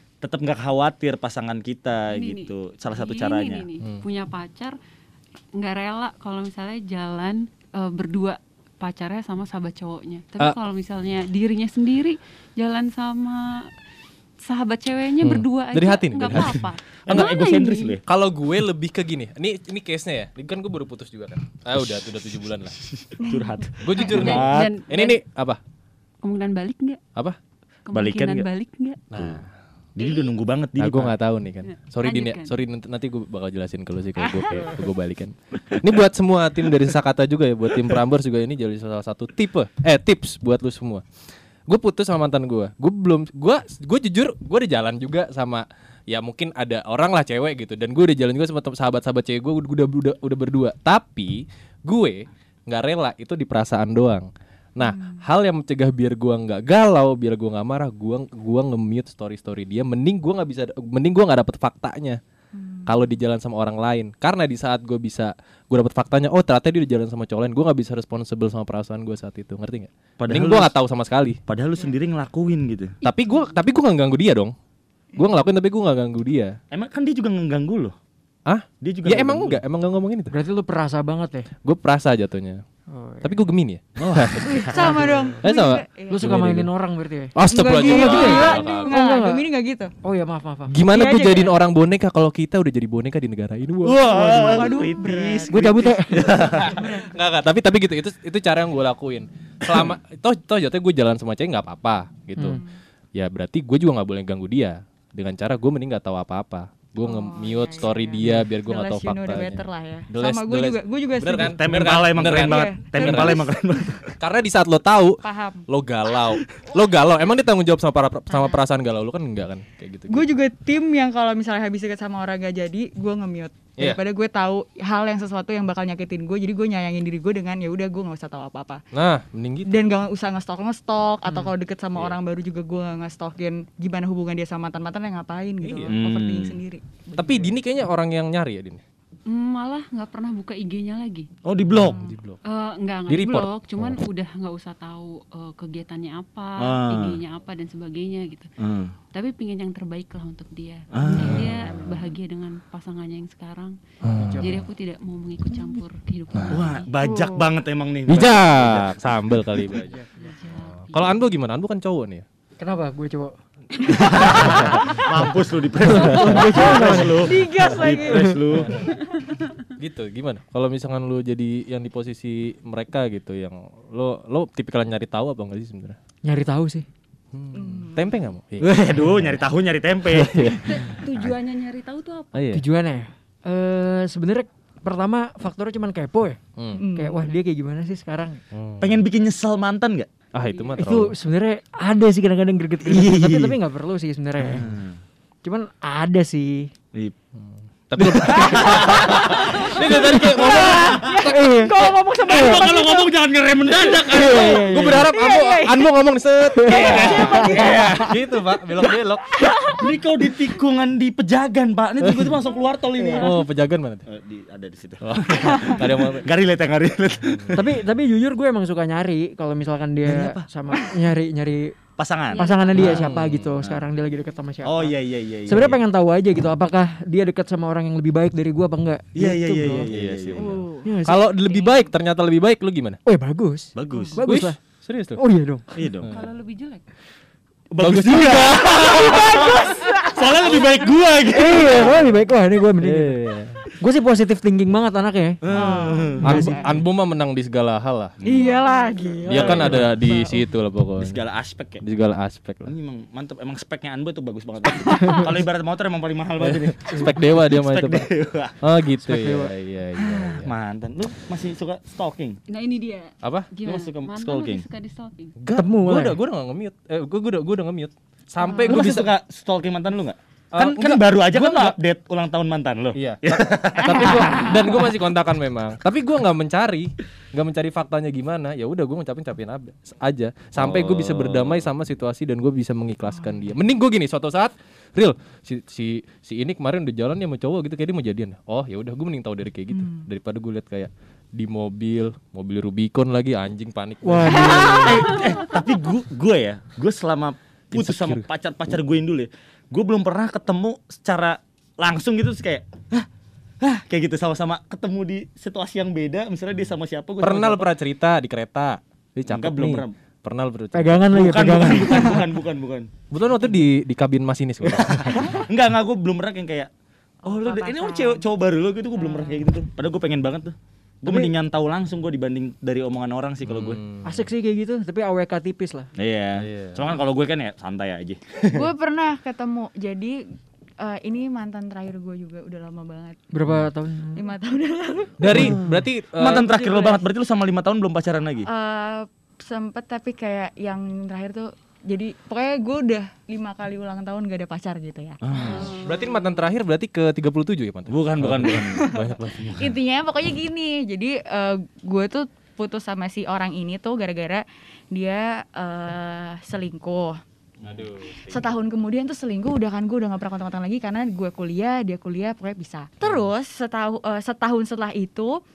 tetap nggak khawatir pasangan kita Ini gitu salah satu Ini caranya nih, nih, Hmm. punya pacar nggak rela kalau misalnya jalan eh, berdua pacarnya sama sahabat cowoknya. Tapi Ah. kalau misalnya dirinya sendiri jalan sama sahabat ceweknya Hmm. berdua aja Dari hati nih, nggak apa-apa. enggak egosentris lu ya Kalau gue lebih ke gini, ini ini case nya ya. Ini kan gue baru putus juga kan. Ah udah, udah tujuh bulan lah. curhat Gue jujur nih. Ini nih apa? kemungkinan balik nggak? Apa? Balikan Kemungkinan nggak? balik nggak? Nah, jadi udah nunggu banget nah dia gue nggak tahu nih kan. Sorry Din ya, sorry nanti, nanti gue bakal jelasin ke lu sih kalau gue kayak gue balikan. Ini buat semua tim dari Sakata juga ya, buat tim Prambors juga ini jadi salah satu tipe eh tips buat lu semua. Gue putus sama mantan gue. Gue belum gue gue jujur gue udah jalan juga sama ya mungkin ada orang lah cewek gitu dan gue udah jalan juga sama sahabat-sahabat cewek gue udah udah udah berdua. Tapi gue nggak rela itu di perasaan doang. Nah, hal yang mencegah biar gua nggak galau, biar gua nggak marah, gua gua nge-mute story-story dia. Mending gua nggak bisa, mending gua nggak dapet faktanya. Kalau di jalan sama orang lain, karena di saat gue bisa, gue dapet faktanya, oh ternyata dia udah jalan sama cowok lain, gue nggak bisa responsible sama perasaan gue saat itu, ngerti nggak? Padahal gue nggak tahu sama sekali. padahal lu sendiri ngelakuin gitu Tapi gue, tapi gue nggak ganggu dia dong. Gue ngelakuin tapi gue nggak ganggu dia. emang kan dia juga ngeganggu lo Ah? Dia juga Ya nggak emang enggak, emang enggak ngomongin itu. Berarti lu perasa banget ya? Gue perasa jatuhnya. Oh, iya. Tapi gue gemini ya. sama dong. Eh, sama? Iya. Lu suka Gemini mainin orang berarti ya? Astagfirullahaladzim. Enggak gitu. Kakak. enggak. Gemini enggak gitu. Oh ya maaf maaf. maaf. Gimana Iya tuh jadiin ya. orang boneka kalau kita udah jadi boneka di negara ini? Wah. Waduh, kritis. Gue cabut ya. Enggak enggak, tapi tapi gitu. Itu itu cara yang gue lakuin. Selama toh toh jatuhnya gue jalan sama cewek nggak apa-apa gitu. Ya berarti gue juga nggak boleh ganggu dia dengan cara gue mending nggak tahu apa-apa. Gue nge-mute iya, story iya. dia biar gue nggak tahu less you know, better lah ya. The less- Sama gue juga, gue juga Bener setuju. kan? Tem Bener Impala kan? emang keren banget. Iya. Tem Terus? Impala emang keren banget. Karena di saat lo tahu Paham. lo galau, lo galau. Emang dia tanggung jawab sama para sama perasaan galau lo kan enggak kan kayak gitu. Gue juga tim yang kalau misalnya habis deket sama orang gak jadi, gue nge-mute. Iya. Daripada gue tahu hal yang sesuatu yang bakal nyakitin gue, jadi gue nyayangin diri gue dengan ya udah gue nggak usah tahu apa-apa. Nah, mending gitu. Dan gak usah nge-stalk nge-stalk atau Hmm. kalau deket sama Iya. orang baru juga gue gak nge-stalkin gimana hubungan dia sama mantan-mantan yang ngapain gitu. Iya. loh. Overthinking Hmm. sendiri. Tapi Dini kayaknya orang yang nyari ya Dini. Hmm, malah nggak pernah buka IG-nya lagi. Oh, di blok. Di blok. Eh, enggak Di enggak di blok, cuman udah nggak usah tahu eh, kegiatannya apa, Ah. IG-nya apa dan sebagainya gitu. Hmm. Tapi pingin yang terbaik lah untuk dia. Ah. Dan dia bahagia dengan pasangannya yang sekarang. Jadi aku tidak mau mengikut campur kehidupan dia. Wah, bajak banget emang nih. Bijak, sambel kali bijak. Kalau Anbo gimana? Anbo kan cowok nih ya. Kenapa gue cowok? Mampus lu di press. Lu. Digas lagi. Dipres lu. Gitu, gimana? Kalau misalkan lu jadi yang di posisi mereka gitu yang lo lo tipikal nyari tahu apa enggak sih sebenarnya? Nyari tahu sih. Hmm. Tempe nggak mau? Iya. Waduh, nyari tahu nyari tempe. Tujuannya nyari tahu tuh apa? Oh, iya. Tujuannya ya? Eh sebenarnya pertama faktornya cuma kepo ya. Hmm. Hmm. Kayak wah dia kayak gimana sih sekarang? Hmm. Pengen bikin nyesel mantan nggak? Ah itu mah itu sebenarnya ada sih kadang-kadang greget-greget tapi tapi nggak perlu sih sebenarnya. Cuman ada sih. Ih, Tapi lo Ini dari tadi kayak ngomong Iya. Kalau ngomong sama Kalau kalau ngomong jangan ngerem mendadak. Gue berharap Anbo Anbo ngomong set Gitu pak, belok-belok Ini kau di tikungan di pejagan, Pak. Ini tiba-tiba langsung keluar tol ini. Oh pejagan mana tuh? Eh, di, ada di situ. Oh, Gak ada yang mau Gak relate ya, relate. tapi tapi jujur gue emang suka nyari kalau misalkan dia sama nyari nyari Pasangan. pasangannya dia siapa gitu. Sekarang dia lagi deket sama siapa. Oh iya iya iya. iya. Sebenarnya pengen tahu aja gitu apakah dia dekat sama orang yang lebih baik dari gua apa enggak. Iya iya Gitu, iya iya iya. Iya sih, iya. Iya sih? Kalau lebih baik ternyata lebih baik lu gimana? Oh ya bagus. Bagus. Bagus lah. Serius tuh? Oh iya dong. Iya dong. Kalau lebih jelek. Bagus juga. Soalnya lebih baik gua gitu. iya, lebih baik wah ini gua mending. Iya. Gue sih positif thinking banget anaknya. Anbo, Anbo mah menang di segala hal lah. Iyalah gila. Dia kan ada di situ lah Di pokoknya. segala aspek ya. Di segala aspek lah. Ini emang mantep, emang speknya Anbo tuh bagus banget. Kalau ibarat motor emang paling mahal banget ini. Spek dewa dia mah Spek itu. Pak. dewa. Oh gitu Spek ya. dewa. Iya iya. iya. Mantan. Lu masih suka stalking? Nah ini dia. Apa? Gimana? suka Mantan stalking? lebih suka di stalking. Ketemu Gue udah gue udah nge-mute. Eh gue udah gue udah nge-mute. Sampai Lu gue masih bisa suka stalking mantan lu nggak? Eh, Kan kan enggak. baru aja Gua kan enggak. update ulang tahun mantan lo. Iya. Tapi gua dan gue masih kontakan memang. Tapi gue nggak mencari, nggak mencari faktanya gimana. Ya udah gue ngucapin capin aja. Sampai gue bisa berdamai sama situasi dan gue bisa mengikhlaskan dia. Mending gue gini, suatu saat real si si si ini kemarin udah jalan ya sama cowok gitu kayak dia mau jadian. Oh ya udah gue mending tahu dari kayak gitu daripada gue lihat kayak di mobil, mobil Rubicon lagi anjing panik. Waduh. eh, eh, tapi gua gua ya, gua selama putus sama pacar-pacar gue yang dulu ya, gue belum pernah ketemu secara langsung gitu terus kayak hah, hah, kayak gitu sama-sama ketemu di situasi yang beda, misalnya dia sama siapa, gua sama Pernah siapa. pernah cerita di kereta? Dia cakep Enggak, belum nih. pernah. Pernah pernah cerita? Pegangan lagi, bukan, pegangan. bukan, bukan, bukan, bukan, bukan. Betul waktu di di kabin masinis gua. Enggak, enggak, gue belum pernah yang kayak Oh lu ini orang cewek cowok baru lu gitu gue belum pernah kayak gitu tuh. Padahal gue pengen banget tuh. Gue mendingan tahu langsung gue dibanding dari omongan orang sih kalau gue. Asik sih kayak gitu, tapi AWK tipis lah. Iya. Iya. Cuma kan kalau gue kan ya santai aja. gue pernah ketemu. Jadi eh, ini mantan terakhir gue juga udah lama banget. Berapa tahun? Lima tahun yang lalu. Dari berarti eh, Mantan terakhir lo banget berarti lu sama lima tahun belum pacaran lagi. Eh, sempet tapi kayak yang terakhir tuh jadi pokoknya gue udah lima kali ulang tahun gak ada pacar gitu ya berarti mantan terakhir berarti ke 37 ya mantan? Bukan, bukan, bukan. Banyak banget. intinya pokoknya gini jadi eh, gue tuh putus sama si orang ini tuh gara-gara dia eh, selingkuh Aduh. setahun kemudian tuh selingkuh udah kan gue udah gak pernah kontak-kontak lagi karena gue kuliah dia kuliah pokoknya bisa terus setahun setahun setelah itu